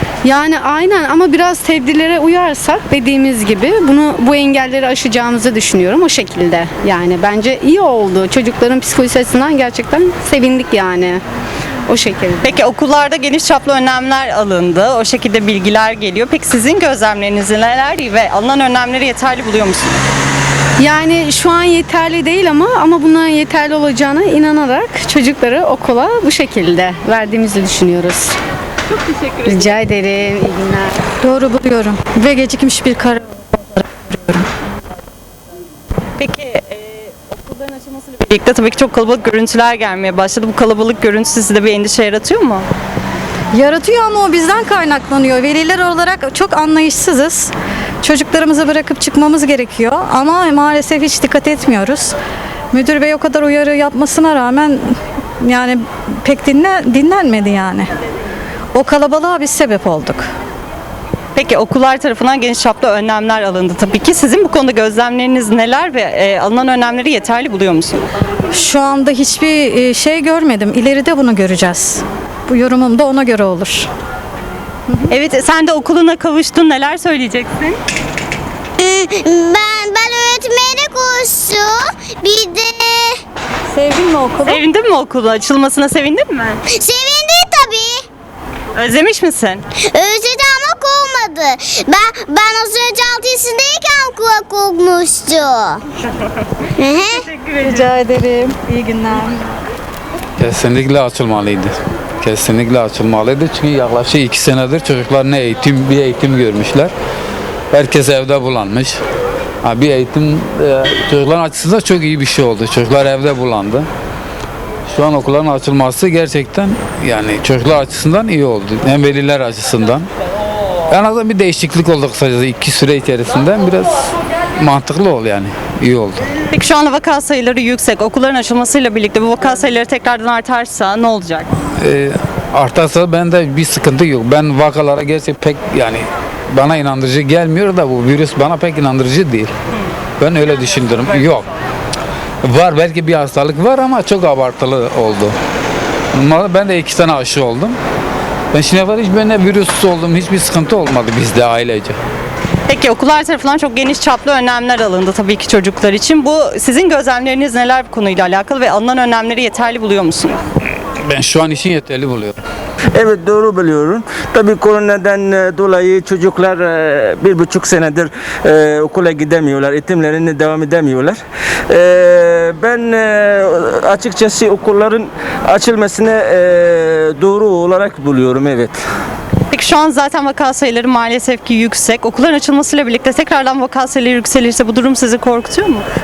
Yani aynen ama biraz tedbirlere uyarsak dediğimiz gibi bunu bu engelleri aşacağımızı düşünüyorum o şekilde. Yani bence iyi oldu. Çocukların psikolojisi açısından gerçekten sevindik yani. O şekilde. Peki okullarda geniş çaplı önlemler alındı. O şekilde bilgiler geliyor. Peki sizin gözlemleriniz neler ve alınan önlemleri yeterli buluyor musunuz? Yani şu an yeterli değil ama ama bunların yeterli olacağına inanarak çocukları okula bu şekilde verdiğimizi düşünüyoruz. Çok teşekkür ederim. Rica ederim. İyi günler. Doğru buluyorum ve gecikmiş bir karar. Peki e, okulların açılmasıyla birlikte tabii ki çok kalabalık görüntüler gelmeye başladı. Bu kalabalık görüntü sizde bir endişe yaratıyor mu? Yaratıyor ama o bizden kaynaklanıyor. Veliler olarak çok anlayışsızız. Çocuklarımızı bırakıp çıkmamız gerekiyor ama maalesef hiç dikkat etmiyoruz. Müdür bey o kadar uyarı yapmasına rağmen yani pek dinle, dinlenmedi yani. O kalabalığa biz sebep olduk. Peki okullar tarafından geniş çaplı önlemler alındı tabii ki. Sizin bu konuda gözlemleriniz neler ve e, alınan önlemleri yeterli buluyor musunuz? Şu anda hiçbir e, şey görmedim. İleride bunu göreceğiz. Bu yorumum da ona göre olur. Evet sen de okuluna kavuştun. Neler söyleyeceksin? Ben ben öğretmene koştum. Bir de Sevdin mi okulu? Sevindin mi okulu? Açılmasına sevindin mi? tabii. Özlemiş misin? Özledi ama kovmadı. Ben ben az önce 6 yaşındayken kulak kokmuştu. Hı hı. Rica ederim. İyi günler. Kesinlikle açılmalıydı. Kesinlikle açılmalıydı. Çünkü yaklaşık iki senedir çocuklar ne eğitim, bir eğitim görmüşler. Herkes evde bulanmış. Ha, bir eğitim e, çocukların açısından çok iyi bir şey oldu. Çocuklar evde bulandı. Şu an okulların açılması gerçekten yani çocuklar açısından iyi oldu. Hem veliler açısından. En azından bir değişiklik oldu kısacası iki süre içerisinde biraz mantıklı oldu yani. iyi oldu. Peki şu anda vaka sayıları yüksek. Okulların açılmasıyla birlikte bu vaka sayıları tekrardan artarsa ne olacak? Ee, artarsa bende bir sıkıntı yok. Ben vakalara gerçi pek yani bana inandırıcı gelmiyor da bu virüs bana pek inandırıcı değil. Ben öyle düşünüyorum. Yok. Var belki bir hastalık var ama çok abartılı oldu. Ben de iki tane aşı oldum. Ben şimdi var hiç ben ne virüs oldum hiçbir sıkıntı olmadı bizde ailece. Peki okullar tarafından çok geniş çaplı önlemler alındı tabii ki çocuklar için. Bu sizin gözlemleriniz neler bu konuyla alakalı ve alınan önlemleri yeterli buluyor musunuz? Ben şu an için yeterli buluyorum. Evet doğru biliyorum. Tabii koronadan e, dolayı çocuklar e, bir buçuk senedir e, okula gidemiyorlar. Eğitimlerini devam edemiyorlar. Ben açıkçası okulların açılmasını doğru olarak buluyorum evet. Peki şu an zaten vaka sayıları maalesef ki yüksek. Okulların açılmasıyla birlikte tekrardan vaka sayıları yükselirse bu durum sizi korkutuyor mu?